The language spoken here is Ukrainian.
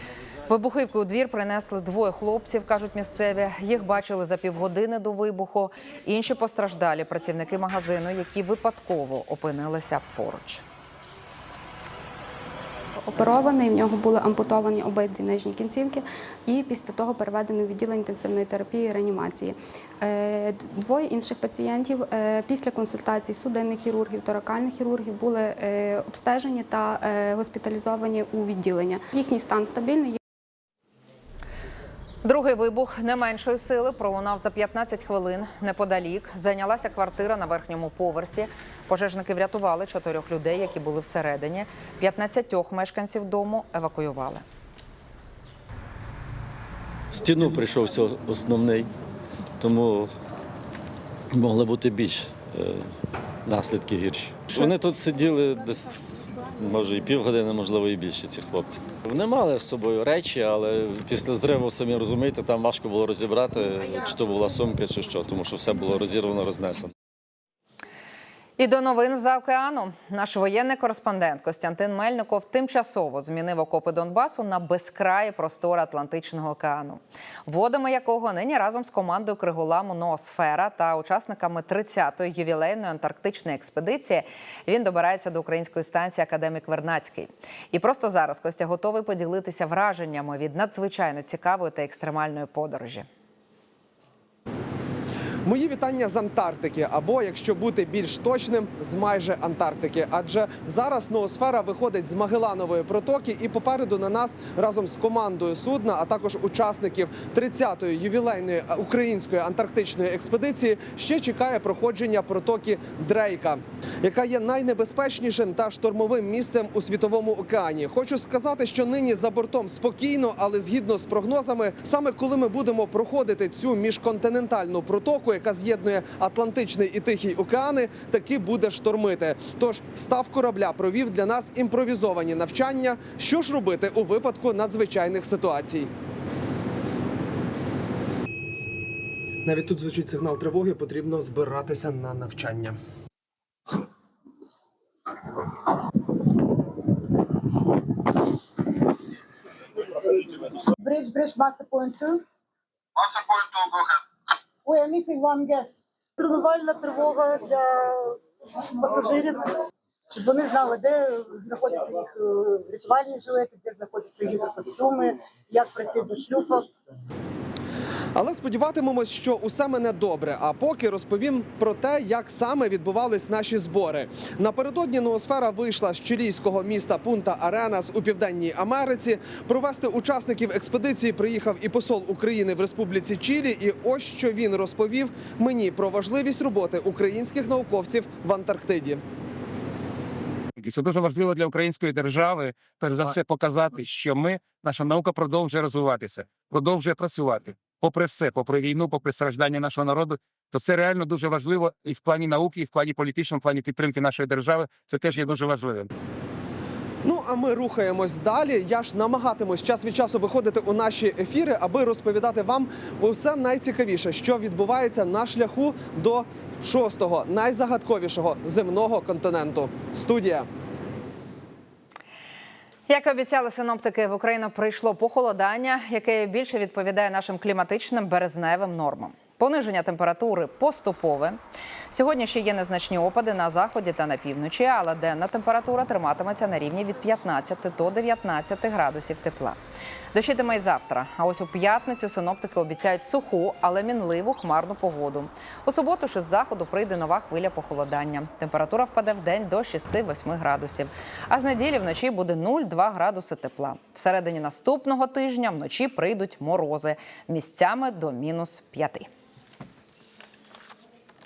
Вибухівки у двір принесли двоє хлопців, кажуть місцеві. Їх бачили за півгодини до вибуху. Інші постраждалі працівники магазину, які випадково опинилися поруч. Оперований, в нього були ампутовані обидві нижні кінцівки, і після того переведений у відділення інтенсивної терапії і реанімації. Е, Двоє інших пацієнтів е, після консультацій судинних хірургів, торакальних хірургів були е, обстежені та госпіталізовані у відділення. Їхній стан стабільний. Другий вибух не меншої сили пролунав за 15 хвилин. Неподалік зайнялася квартира на верхньому поверсі. Пожежники врятували чотирьох людей, які були всередині. 15 мешканців дому евакуювали. Стіну прийшовся основний, тому могли бути більш е, наслідки гірші. Вони тут сиділи десь, може, і півгодини, можливо, і більше ці хлопці. Вони мали з собою речі, але після зриву, самі розумієте, там важко було розібрати, чи то була сумка, чи що, тому що все було розірвано, рознесено. І до новин за океану. Наш воєнний кореспондент Костянтин Мельников тимчасово змінив окопи Донбасу на безкраї простори Атлантичного океану, водами якого нині разом з командою Криголаму Ноосфера та учасниками 30-ї ювілейної антарктичної експедиції він добирається до української станції Академік Вернацький. І просто зараз Костя готовий поділитися враженнями від надзвичайно цікавої та екстремальної подорожі. Мої вітання з Антарктики, або якщо бути більш точним, з майже Антарктики. Адже зараз ноосфера виходить з Магеланової протоки, і попереду на нас разом з командою судна, а також учасників 30-ї ювілейної української антарктичної експедиції, ще чекає проходження протоки Дрейка, яка є найнебезпечнішим та штормовим місцем у світовому океані. Хочу сказати, що нині за бортом спокійно, але згідно з прогнозами, саме коли ми будемо проходити цю міжконтинентальну протоку, яка з'єднує Атлантичний і Тихий океани, таки буде штормити. Тож став корабля провів для нас імпровізовані навчання. Що ж робити у випадку надзвичайних ситуацій? Навіть тут звучить сигнал тривоги. Потрібно збиратися на навчання. Bridge, bridge, master point two. Master point two, go ahead. We are missing one guest. Тренувальна тривога для пасажирів, щоб вони знали, де знаходяться їх е, рятувальні жилети, де знаходяться гідрокостюми, як прийти до шлюпок. Але сподіватимемось, що усе мене добре. А поки розповім про те, як саме відбувались наші збори. Напередодні ноосфера вийшла з чилійського міста Пунта Аренас у південній Америці. Провести учасників експедиції приїхав і посол України в Республіці Чилі. І ось що він розповів мені про важливість роботи українських науковців в Антарктиді. Це дуже важливо для української держави, перш за все, показати, що ми, наша наука продовжує розвиватися, продовжує працювати. Попри все, попри війну, попри страждання нашого народу, то це реально дуже важливо і в плані науки, і в плані політичному, в плані підтримки нашої держави. Це теж є дуже важливим. Ну а ми рухаємось далі. Я ж намагатимусь час від часу виходити у наші ефіри, аби розповідати вам усе найцікавіше, що відбувається на шляху до шостого найзагадковішого земного континенту. Студія. Як і обіцяли синоптики, в Україну прийшло похолодання, яке більше відповідає нашим кліматичним березневим нормам. Пониження температури поступове. Сьогодні ще є незначні опади на заході та на півночі, але денна температура триматиметься на рівні від 15 до 19 градусів тепла. Дощитиме й завтра. А ось у п'ятницю синоптики обіцяють суху, але мінливу хмарну погоду. У суботу ж із заходу прийде нова хвиля похолодання. Температура впаде в день до 6-8 градусів. А з неділі вночі буде 0,2 градуси тепла. Всередині наступного тижня вночі прийдуть морози місцями до мінус 5.